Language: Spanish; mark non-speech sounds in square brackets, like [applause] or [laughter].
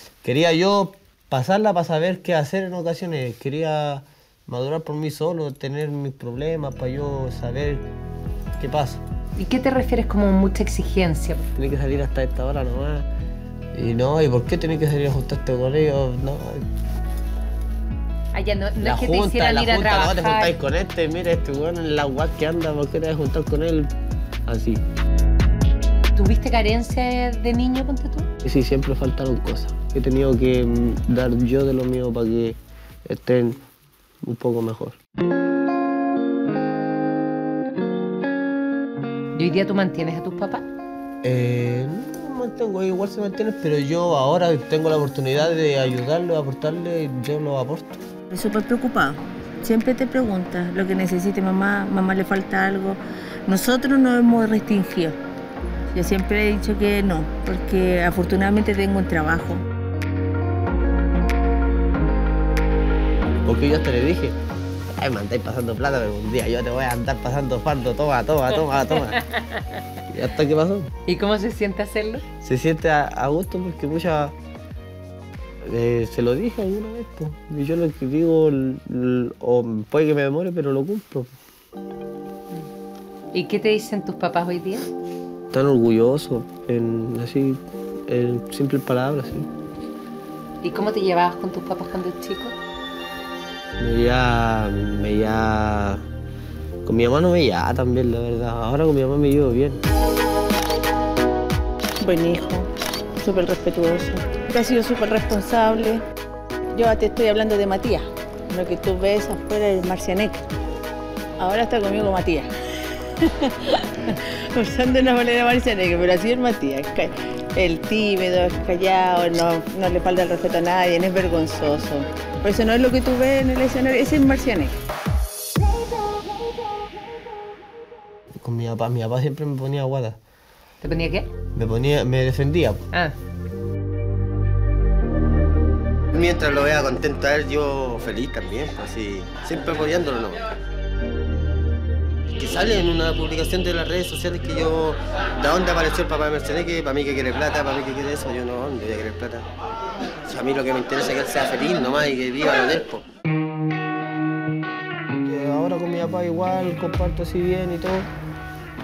quería yo pasarla para saber qué hacer en ocasiones, quería madurar por mí solo, tener mis problemas para yo saber qué pasa. ¿Y qué te refieres como mucha exigencia? Tenés que salir hasta esta hora nomás. Y no, ¿y por qué tenés que salir a juntarte con ellos? No, Ah, ya no, no es que te junta, hicieran la ir a junta, no te trabajar. juntáis con este, mira este weón en la UAC que anda, ¿por qué te vas a juntar con él? Así. ¿Tuviste carencia de niño, ponte tú? Sí, siempre faltaron cosas. He tenido que mm, dar yo de lo mío para que estén un poco mejor. ¿Y hoy día tú mantienes a tus papás? Eh, no mantengo, igual se mantienen, pero yo ahora tengo la oportunidad de ayudarlo, aportarle, yo lo aporto. Estoy súper preocupado. Siempre te preguntas lo que necesite mamá, mamá le falta algo. Nosotros no hemos restringido. Yo siempre he dicho que no, porque afortunadamente tengo un trabajo. Porque yo hasta le dije, ay, me andáis pasando plata, pero un día yo te voy a andar pasando fardo, toma, toma, toma, toma. y hasta que pasó. ¿Y cómo se siente hacerlo? Se siente a, a gusto porque muchas Eh, se lo dije alguna vez, pues. Y yo lo que digo, o puede que me demore, pero lo cumplo. ¿Y qué te dicen tus papás hoy día? Tan orgulloso, en así, en simples palabras, sí. ¿Y cómo te llevabas con tus papás cuando eras chico? Me veía, me veía... Con mi mamá no me veía también, la verdad. Ahora con mi mamá me llevo bien. Buen hijo, súper respetuoso. Que ha sido súper responsable. Yo te estoy hablando de Matías. Lo que tú ves afuera es Marcianek. Ahora está conmigo Matías. [laughs] Usando una manera Marcianek, pero así es Matías. El tímido, es callado, no, no le falta el respeto a nadie, es vergonzoso. Por eso no es lo que tú ves en el escenario, ese es Marcianek. Con mi papá, mi papá siempre me ponía guata. ¿Te ponía qué? Me ponía, me defendía. Ah. Mientras lo vea contento a él, yo feliz también, pues, así, siempre apoyándolo, ¿no? Que sale en una publicación de las redes sociales que yo, ¿de dónde apareció el papá de Mercedes? Para mí que quiere plata, para mí que quiere eso, yo no, ¿dónde voy a querer plata? A mí lo que me interesa es que él sea feliz nomás y que viva lo de. Que ahora con mi papá igual comparto así bien y todo.